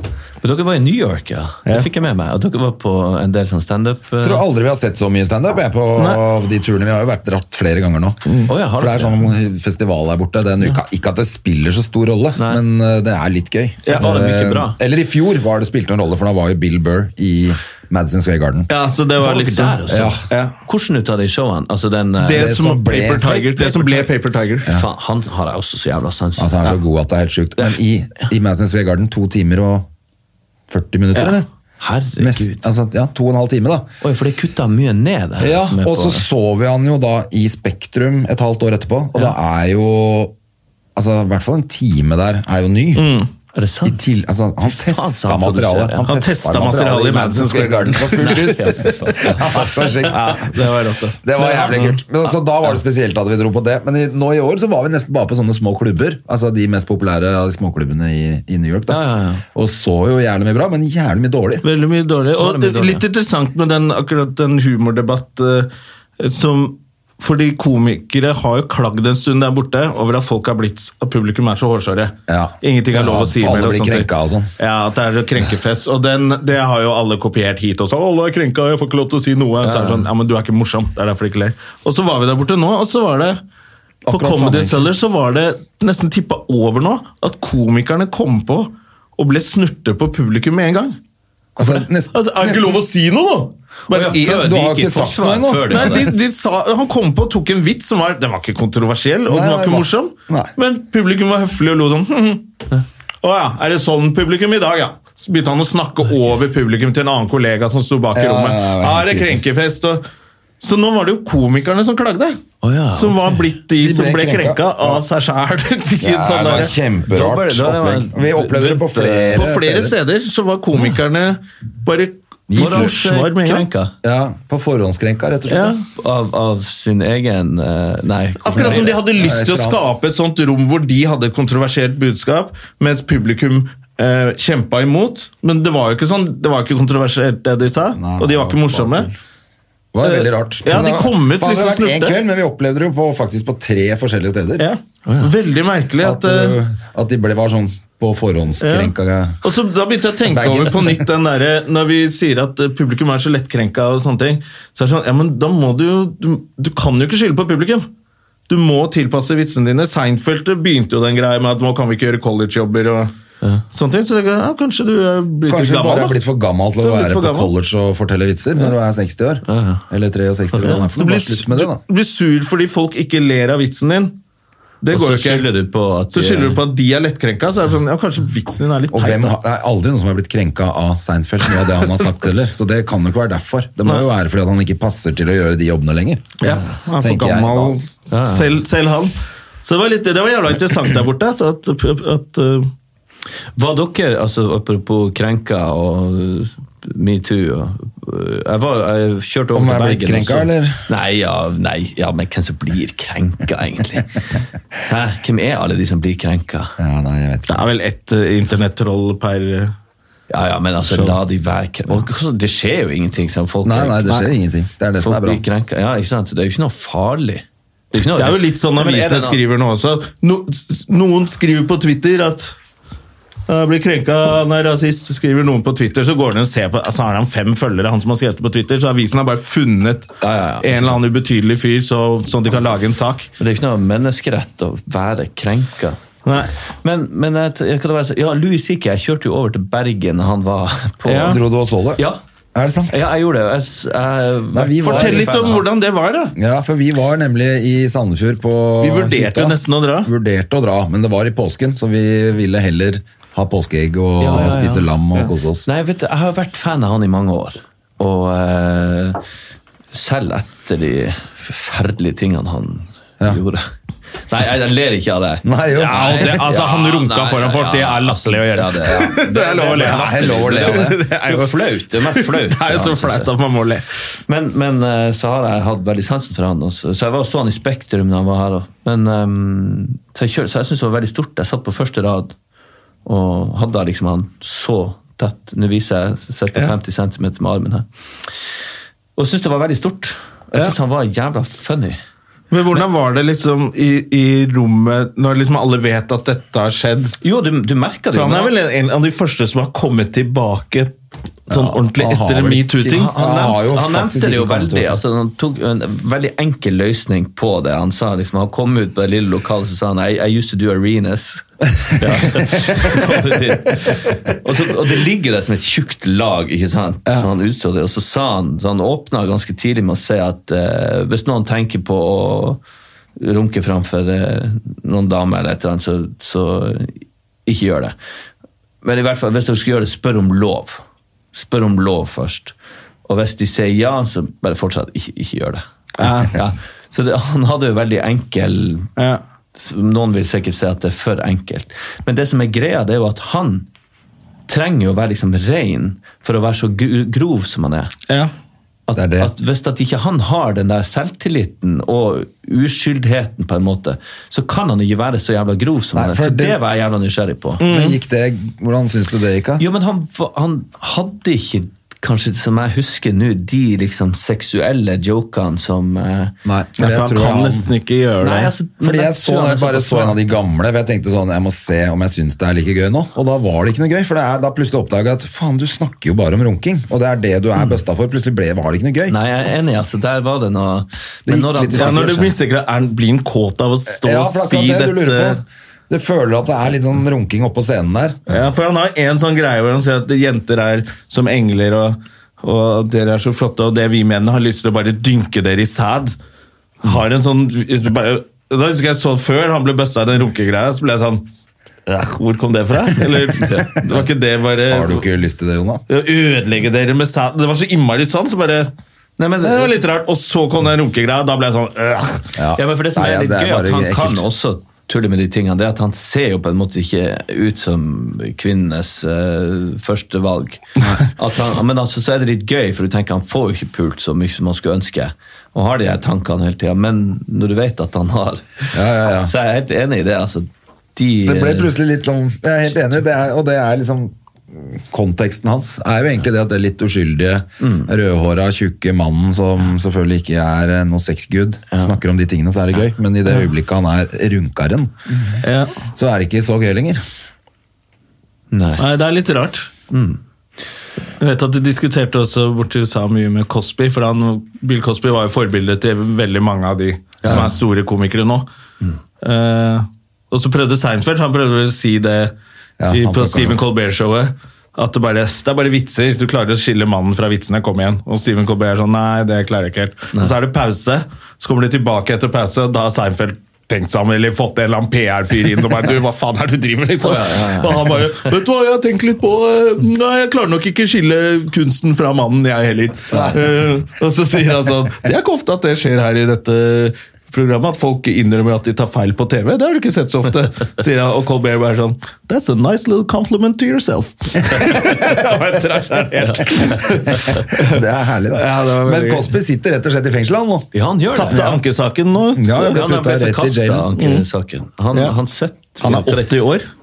For dere var i New York, ja. Det Ja. fikk jeg med meg. Og dere var på en del sånn standup. eh, Jeg tror aldri vi har sett så mye standup jeg, på de turene. Vi har jo vært dratt flere ganger nå. Mm. Å, ja, har For det er dere? sånn festival der borte. Det er en uke. Ikke at det spiller så stor rolle, Nei. men eh, det er litt gøy. Ja, og det er mye bra. Eh, Eller i fjor var det spilte en rolle, for da var jo Bill Burr i Madison Square Garden. Ja, så det var Var dere liksom der også? Ja. Ja. Hvordan ut av de showene? Altså den eh, Det, Det som som ble- Paper Tiger. Det som ble Paper Tiger. Faen, han har jeg også så jævla sans Altså, han er så god at det er helt sjukt. Men i, i Madison Square Garden to timer og 40 minutter. eller? Herregud. Nest, altså, ja, to og en halv time, da. Oi, for det kutta mye ned. det her Ja, som er og på- så så vi han jo da i Spektrum et halvt år etterpå, og da er jo Altså, i hvert fall en time der er jo ny. Er det I sant? til, altså, han sa testa han materialet. produserer, ja. Han testa materialet i Madison Square Garden. på fullt hus. Ja, så sjukt. Det var rått, ass. Det var jævlig kult. Men altså, da var det spesielt at vi dro på det. Men i, nå i år så var vi nesten bare på sånne små klubber. Altså de mest populære av de småklubbene i, i New York. da. Ja, ja, ja. Og så jo jævlig mye bra, men jævlig mye dårlig. Veldig mye dårlig. Og Veldig mye dårlig. litt interessant med den, akkurat den humordebatt eh, som Fordi komikere har jo klagd en stund der borte over at folk har blitt at publikum er så hårsåre. Ja. Ingenting Ja, er lov å si alle mer. og blir sånne ting. krenka og sånn. Ja, at det er så krenkefest. Og den, det har jo alle kopiert hit også. Alle er krenka, jeg får ikke lov til å si noe. Så er det sånn, ja, men du er ikke morsom. Det er derfor du ikke ler. Og så var vi der borte nå, og så var det på Akkurat samme, Comedy egentlig. Cellar så var det nesten tippa over nå at komikerne kom på og ble snurte på publikum med en gang. Altså, nesten, Altså, er det ikke lov å si noe, da? Å, Men ja, før en- du de har gikk i ikke sagt forsvar, noe ennå. før de Nei, hadde- de, de sa, han kom på og tok en vits som var Den var ikke kontroversiell, og Nei, den var nei, ikke nei. morsom. Nei. Men publikum var høflig og lo sånn. «Hm, hm». Å ja, er det sånn publikum i dag, ja? Så begynte han å snakke over publikum til en annen kollega som sto bak i Ja, rommet. ja, ja, Ja, er det krise. krenkefest? Og... Så nå var det jo komikerne som klagde. Å ja, som var blitt de, De som ble ble krenka. krenka av seg sånn sjæl. Ja, det var kjemperart Da var det- da var det- opplegg. Vi opplevde det på flere, På flere steder så var komikerne bare Gi Var det forsvar med en gang? Krenka Ja, på forhåndskrenka, rett og slett. Ja. av, av sin egen eh, Nei. hvorfor Akkurat som de hadde lyst til å et eller annet. skape et sånt rom hvor de hadde et kontroversielt budskap, mens publikum eh, kjempa imot. Men det var jo ikke sånn, det var jo ikke kontroversielt, det de sa, Nei, og de var nei, ikke morsomme. Det var Eh, veldig rart. ja, Men de det var- kom ut faen, liksom Det hadde vært snurte. én kveld, men vi opplevde det jo på, faktisk på tre forskjellige steder. Ja. Veldig merkelig At, at, eh, uh, at de ble, var sånn på forhåndskrenka. Og så Da begynte jeg å tenke Bagen. over på nytt den derre Når vi sier at eh, publikum er så lettkrenka og sånne ting, så er det sånn Ja, men da må du jo Du, du kan jo ikke skylde på publikum. Du må tilpasse vitsene dine. Seinfeld begynte jo den greia med at nå kan vi ikke gjøre collegejobber og sånne ting. Så jeg, ja, kanskje du er blitt Kanskje du litt bare gammel, er blitt da. for gammel til Du å er blitt være for på gammel. college og fortelle vitser når du er 60 år. ja. Eller 63 år. Ja. Ja. Du, Bare blir, slutt med det, da. du blir sur fordi folk ikke ler av vitsen din. Det Og går så jo ikke. skylder du på at så de- skylder du på at de er lettkrenka. Så er det sånn, ja, kanskje vitsen din er litt Og teit. hvem, da. har- det er aldri noen som har blitt krenka av Seinfeld. Mye av det han har sagt heller Så det kan jo ikke være derfor. Det må jo være fordi at han ikke passer til å gjøre de jobbene lenger. Ja, han er for Tenker jeg, gammel. Ja, ja. Selv, selv han. Så det var, litt, det var jævla interessant der borte. Så at, at, uh, Var dere, altså apropos krenka og uh, metoo og, uh, jeg, var, jeg kjørte Om over jeg er til Bergen. blitt krenka, også. eller? Nei, ja, nei, ja, men hvem som blir krenka, egentlig? Hæ? Hvem er alle de som blir krenka? Ja, nei, jeg vet det ikke. er vel ett uh, internettroll per uh, Ja, ja, men altså, la de være krenka. Det skjer jo ingenting. sant? folk, Nei, nei, det skjer ingenting. Det er det som folk er bra. blir krenka. Ja, ikke sant? Det er jo ikke noe farlig. Det er, ikke noe- Det er jo litt sånn Nei, men er avisene det- skriver nå også. No, s- noen skriver på Twitter at jeg blir krenka, han er rasist. Skriver noen på Twitter, så går den og ser på Så har han fem følgere, han som har skrevet det på Twitter. Så avisen har bare funnet Ja, ja, ja. en eller annen ubetydelig fyr, så, sånn de kan lage en sak. Men det er jo ikke noe menneskerett å være krenka. Nei. Men, men jeg, jeg, kan være, så- ja, Louis C.K. Jeg kjørte jo over til Bergen da han var på Ja. Dro du og så det? Ja. Er det sant? Ja, jeg gjorde det. Jeg, s- jeg, Nei, vi var- Fortell litt om hvordan det var, da. Ja, for vi var nemlig i Sandefjord på Vi vurderte hytta. jo nesten å dra. Vurderte å dra, men det var i påsken, så vi ville heller ha påskeegg og Ja, ja, ja. spise lam og kose oss. Nei, vet du, jeg har vært fan av han i mange år. Og eh, selv etter de forferdelige tingene han gjorde. Nei, jeg, jeg ler ikke av det. Nei, jo. Ja, og det, altså, han Ja, runka nei, foran folk, det er latterlig å gjøre. Ja, det, ja. Det er lov å le av. Det er lov å le av det. Det er jo jo flaut. Det er mest flaut. Det er jo så flaut at man må le. Men, men eh, så har jeg hatt veldig sansen for han. Også. Så jeg var og så han i Spektrum da han var her. også. Men, ehm, så jeg, kjør- så jeg syntes det var veldig stort. Jeg satt på første rad og hadde liksom han så tett. Nå viser jeg jeg sitter på 50 cm med armen her. Og syntes det var veldig stort. Jeg syntes han var jævla funny. Men hvordan var det liksom i, i rommet, når liksom alle vet at dette har skjedd? Jo, du, du merker det. For jo. han er vel en av de første som har kommet tilbake sånn ordentlig han har etter vel metoo-ting. ikke- Han Han, har jo nevnte, han faktisk nevnte det jo ikke kommet veldig. over. Altså, han tok en veldig enkel løsning på det. Han sa liksom, han kom ut på det lille lokalet så sa han, I, I used to do arenas. Ja. så kom det til. Og, så, og det ligger der som et tjukt lag, ikke sant? Så han utså det, og så sa han, så han åpna ganske tidlig med å si at eh, hvis noen tenker på å runke framfor eh, noen dame eller et eller annet, så, så ikke gjør det. Men i hvert fall, hvis dere skal gjøre det, spør om lov. Spør om lov først. Og hvis de sier ja, så bare fortsatt ikke, ikke gjør det. Ja. Så det, han hadde jo veldig enkel Ja. s- Noen vil sikkert si at det er for enkelt. Men det som er greia, det er jo at han trenger jo å være liksom rein for å være så gro- grov som han er. Ja. At, Det er det. at Hvis at ikke han har den der selvtilliten og uskyldheten, på en måte, så kan han ikke være så jævla grov som Nei, han er. for For det, det- Mm. var jeg jævla nysgjerrig på. Men gikk det, hvordan syns du det gikk, da? Jo, men han, var- han hadde ikke, kanskje som jeg husker nå, de liksom seksuelle jokene som eh, Nei, for for jeg han tror kan han- nesten ikke gjøre det. Nei, altså, men Fordi jeg så, tror han når er jeg bare såpass så en av smart. de gamle, for jeg tenkte sånn, jeg må se om jeg syns det er like gøy nå. Og da var det ikke noe gøy, for det er, da plutselig oppdaga jeg at faen, du snakker jo bare om runking. Og det er det du er bøsta for. Plutselig ble, var det ikke noe gøy. Nei, jeg er enig, altså. Der var det noe Det Men gikk når han, litt i Ja, når det du mistenker det, er, blir han kåt av å stå Ja, og for si det er akkurat det du dette? lurer på. Du føler at det er litt sånn runking oppå scenen der. Ja, for han har en sånn greie hvor han sier at jenter er som engler, og, og dere er så flotte, og det vi menn har lyst til å bare dynke dere i sæd. Har en sånn bare, Da husker jeg så før han ble busta i den runkegreia, så ble jeg sånn «Eh, Hvor kom det fra? Eller det var ikke det bare Har du ikke lyst til det, Jonah? å ødelegge dere med sæd Det var så innmari sant, så bare Nei, men, Det var litt rart. Og så kom den runkegreia, og da ble jeg sånn «Eh». ja. men for Det som Nei, ja, er litt det gøy, at bare han ekkelt. kan også tulle med de tingene, det er at han ser jo på en måte ikke ut som kvinnenes eh, første valg. At han, men altså, så er det litt gøy, for du tenker han får jo ikke pult så mye som han skulle ønske. Og har de her tankene hele tida, men når du vet at han har Ja, ja, ja. Så er jeg helt enig i det. altså. De, Det ble plutselig litt sånn Jeg er helt enig, det er, og det er liksom Konteksten hans er jo egentlig det at det litt uskyldige, Mm. rødhåra, tjukke mannen som selvfølgelig ikke er eh, noe sexgud, snakker om de tingene, så er det gøy. Men i det øyeblikket han er runkeren, Ja. så er det ikke så gøy lenger. eh, Nei. Nei, det er litt rart. Mm. Jeg vet at De diskuterte også borti USA mye med Cosby, for han, Bill Cosby var jo forbildet til veldig mange av de som er store komikere nå. Mm. Eh, og så prøvde Seinfeld han prøvde vel å si det Ja, i, han på snakket Stephen om- Colbert-showet. At det, bare, det er bare vitser. Du klarer å skille mannen fra vitsene. Kom igjen. Og Stephen Colbert er sånn Nei, det klarer jeg ikke helt. Og så er det pause, så kommer de tilbake etter pause, og da har Seinfeld tenkt seg om, eller fått en eller annen PR-fyr inn og bare Du, hva faen er det du driver med? Liksom. Å, ja, ja, ja. Og han bare Vet du hva, jeg har tenkt litt på eh, Nei, jeg klarer nok ikke skille kunsten fra mannen, jeg heller. Eh, og så sier han sånn Det er ikke ofte at det skjer her i dette programmet, at folk innrømmer at de tar feil på TV. Det har du ikke sett så ofte, sier han. Og Colbert bare sånn That's a nice little compliment to yourself. Han bare trasher helt. Det er herlig, da. Ja, det var veldig Men gøy. Cosby sitter rett og slett i fengsel, han nå. Ja, han gjør det. Tapte ankesaken nå. Ja, så- jeg ble han putta ble rett i forkasta jailen. ankesaken. Han, Ja. han, sitter- Han er 80 år.